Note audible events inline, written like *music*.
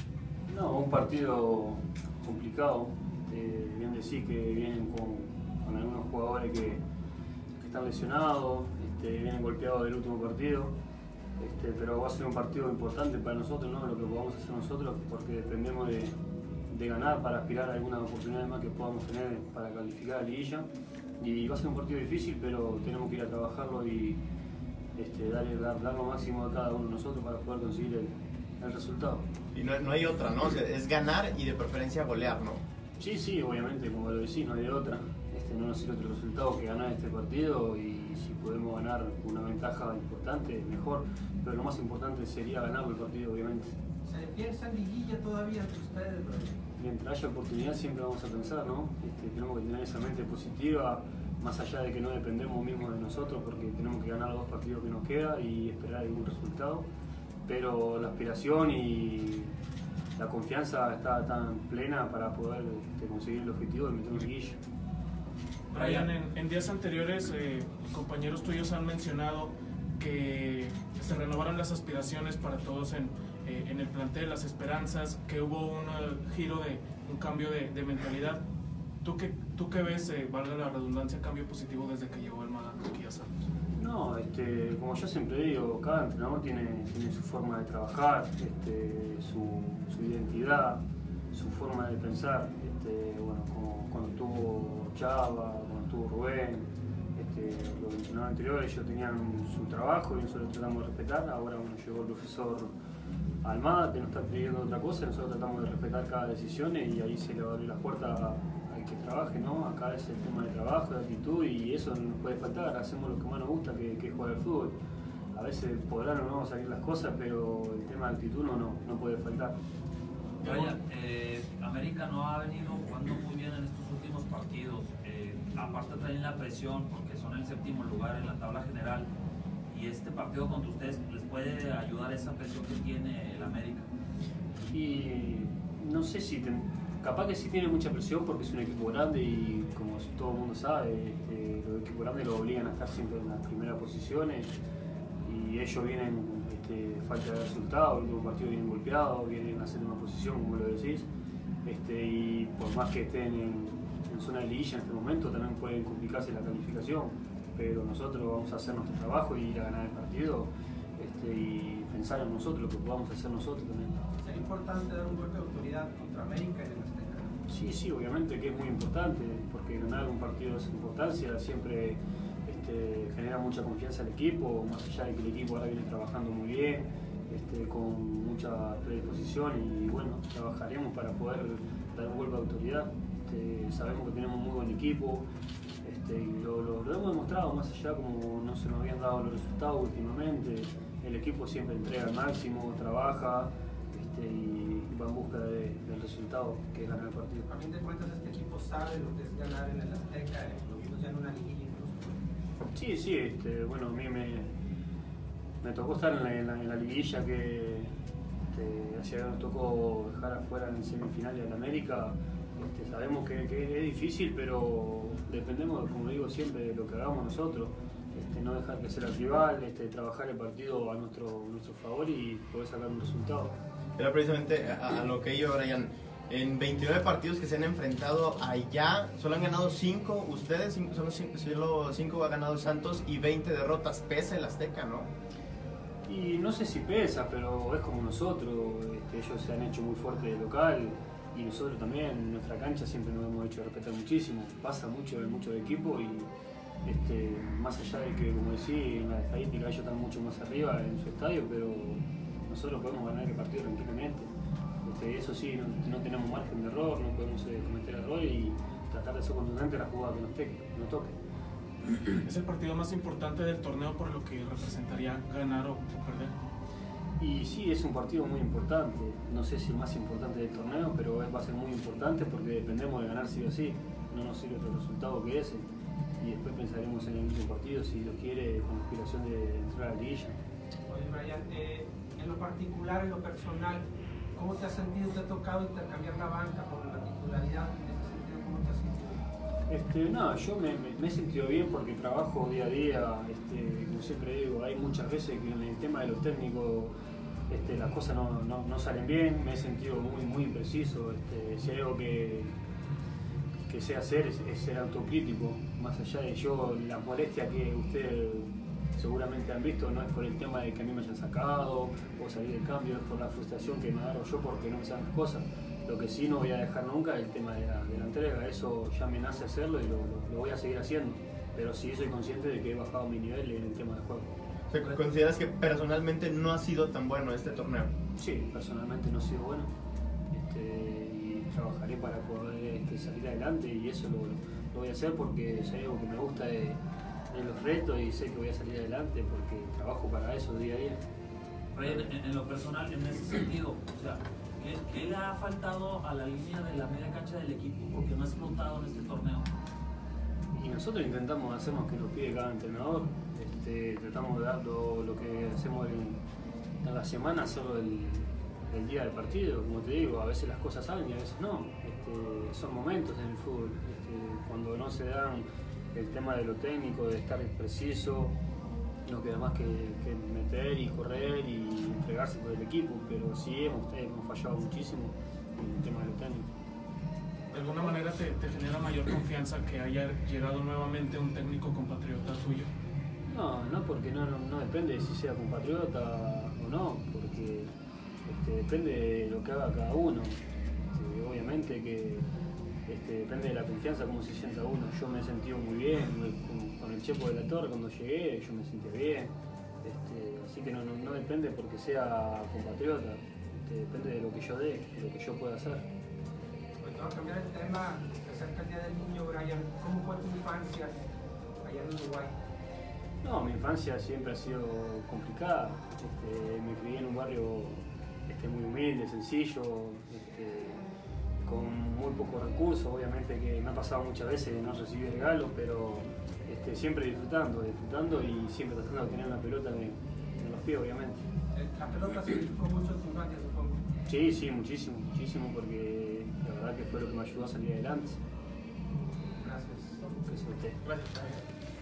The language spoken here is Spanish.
No, un partido complicado. Eh, bien decir que vienen con, algunos jugadores que, están lesionados, este, vienen golpeados del último partido. Este, pero va a ser un partido importante para nosotros, ¿no? lo que podamos hacer nosotros, porque dependemos de, ganar para aspirar a alguna oportunidad más que podamos tener para calificar a la liguilla. Y va a ser un partido difícil, pero tenemos que ir a trabajarlo y este, darle, dar, lo máximo a cada uno de nosotros para poder conseguir el, resultado. Y no, no, hay otra, ¿no? es ganar y de preferencia golear, ¿no? Sí, sí, obviamente, como lo decís, no hay otra. Este no nos sirve otro resultado que ganar este partido y si podemos ganar una ventaja importante, mejor. Pero lo más importante sería ganar el partido, obviamente. ¿Se piensa en liguilla todavía entre ustedes? Mientras haya oportunidad siempre vamos a pensar, ¿no? Este, tenemos que tener esa mente positiva, más allá de que no dependemos mismo de nosotros, porque tenemos que ganar los dos partidos que nos queda y esperar algún resultado. Pero la aspiración y la confianza está tan plena para poder este, conseguir el objetivo de meter un guilla. Brian, en, días anteriores, eh, compañeros tuyos han mencionado que se renovaron las aspiraciones para todos en, eh, en el plantel, las esperanzas, que hubo un uh, giro de un cambio de, de, mentalidad. ¿Tú qué, tú qué ves, eh, valga la redundancia, cambio positivo desde que llegó el aquí a Santos? No, este, como yo siempre digo, cada entrenador tiene, tiene su forma de trabajar, este, su, su, identidad, su forma de pensar. Este, bueno, como cuando tuvo Chava, cuando tuvo Rubén, este, los entrenadores anteriores ellos tenían su trabajo y nosotros tratamos de respetar. Ahora bueno, llegó el profesor Almada, que no está pidiendo otra cosa, nosotros tratamos de respetar cada decisión y ahí se le va a abrir las puertas al que trabaje, ¿no? Acá es el tema de trabajo, de actitud y eso no nos puede faltar, hacemos lo que más nos gusta, que, es jugar al fútbol. A veces podrán o no salir las cosas, pero el tema de actitud no, no, puede faltar. Vaya, eh, América no ha venido jugando muy bien en estos últimos partidos. Eh, aparte traen la presión porque son el séptimo lugar en la tabla general y este partido contra ustedes les puede ayudar esa presión que tiene el América. Y no sé si, capaz que sí tiene mucha presión porque es un equipo grande y como todo el mundo sabe, este, los equipos grandes lo obligan a estar siempre en las primeras posiciones y ellos vienen este, falta de resultados, el último partido vienen golpeados, vienen a hacer una posición como lo decís, este, y por más que estén en, zona de liguilla en este momento también pueden complicarse la calificación pero nosotros vamos a hacer nuestro trabajo y ir a ganar el partido este, y pensar en nosotros, lo que podamos hacer nosotros también. ¿Sería importante dar un golpe de autoridad contra América en el Azteca? Sí, sí, obviamente que es muy importante, porque ganar un partido de esa importancia siempre este, genera mucha confianza al equipo, más allá de que el equipo ahora viene trabajando muy bien, este, con mucha predisposición y bueno, trabajaremos para poder dar un golpe de autoridad. sabemos que tenemos un muy buen equipo, este, y lo, hemos demostrado más allá como no se nos habían dado los resultados últimamente. El equipo siempre entrega al máximo, trabaja este, y va en busca del resultado que es ganar el partido. A fin de cuentas este equipo sabe lo que es ganar en el Azteca, lo vimos ya en una liguilla incluso. Sí, sí, este, bueno, a mí me, me tocó estar en la, en la, liguilla que este, nos tocó dejar afuera en semifinales de América. Este, sabemos que, es difícil, pero dependemos, como digo siempre, de lo que hagamos nosotros. Este, no dejar que sea el rival, este, trabajar el partido a nuestro, nuestro favor y poder sacar un resultado. Era precisamente a, lo que yo, Brian. En 29 partidos que se han enfrentado allá, solo han ganado 5 ustedes, solo 5 ha ganado Santos y 20 derrotas, pesa el Azteca, ¿no? Y no sé si pesa, pero es como nosotros, ellos se han hecho muy fuerte de local, y nosotros también en nuestra cancha siempre nos hemos hecho respetar muchísimo. Pasa mucho en mucho de equipo y este, más allá de que, como decía, en la estadística ellos están mucho más arriba en su estadio, pero nosotros podemos ganar el partido tranquilamente. Este, eso sí, no, tenemos margen de error, no podemos eh, cometer error y tratar de ser contundente la jugada que nos, que nos toque. *clears throat* Es el partido más importante del torneo por lo que representaría ganar o perder. Y sí, es un partido muy importante. No sé si el más importante del torneo, pero va a ser muy importante porque dependemos de ganar sí o sí. No nos sirve otro resultado que ese. Y después pensaremos en el último partido si lo quiere con la aspiración de entrar a la liguilla. Oye, Brian, eh, en lo particular, en lo personal, ¿cómo te has sentido? ¿Te ha tocado intercambiar la banca por la titularidad? Este, yo me, he sentido bien porque trabajo día a día, este, como siempre digo, hay muchas veces que en el tema de los técnicos este, las cosas no, no- salen bien, me he sentido muy, muy impreciso. Este, si hay algo que, que sé hacer es, es ser autocrítico, más allá de yo, la molestia que ustedes seguramente han visto no es por el tema de que a mí me hayan sacado o salir del cambio, es por la frustración que me agarro yo porque no me salen las cosas. Lo que sí no voy a dejar nunca es el tema de la, de la entrega, eso ya me nace hacerlo y lo, lo- lo voy a seguir haciendo. Pero sí soy consciente de que he bajado mi nivel en el tema de juego. O sea, ¿Consideras que personalmente no ha sido tan bueno este torneo? Sí, personalmente no he sido bueno este, y trabajaré para poder este, salir adelante y eso lo, lo voy a hacer porque hay algo que me gusta de, de los retos y sé que voy a salir adelante porque trabajo para eso día a día. En, en lo personal, en ese sentido, o sea, ¿qué, qué le ha faltado a la línea de la media cancha del equipo? Porque no ha explotado en este torneo. Y nosotros intentamos hacer lo que nos pide cada entrenador, este, tratamos de dar lo, que hacemos en, en la semana, el, el día del partido, como te digo, a veces las cosas salen y a veces no, Este, son momentos en el fútbol, Este, cuando no se dan el tema de lo técnico, de estar preciso, no queda más que, que meter y correr y entregarse por el equipo, pero sí hemos, hemos fallado muchísimo en el tema de lo técnico. ¿De alguna manera te, te genera mayor confianza que haya llegado nuevamente un técnico compatriota tuyo? No, no porque no, no, no depende de si sea compatriota o no, porque este, depende de lo que haga cada uno. Este, obviamente que este, depende de la confianza, cómo se sienta uno. Yo me he sentido muy bien con, con el Chepo de la Torre cuando llegué, yo me sentí bien. Este, así que no, no, no depende porque sea compatriota, este, depende de lo que yo dé, de lo que yo pueda hacer. Vamos a cambiar el tema, acerca del Niño, Brian. ¿Cómo fue tu infancia allá en Uruguay? No, mi infancia siempre ha sido complicada. Este, me crié en un barrio este, muy humilde, sencillo, este, con muy pocos recursos. Obviamente que me ha pasado muchas veces de no recibir regalos, pero este, siempre disfrutando, disfrutando y siempre tratando de tener una pelota en, en los pies, obviamente. Eh, La pelota significó mucho en tu infancia, supongo. Sí, sí, muchísimo, muchísimo, porque la verdad que fue lo que me ayudó a salir adelante. Gracias. Eso, este, Gracias.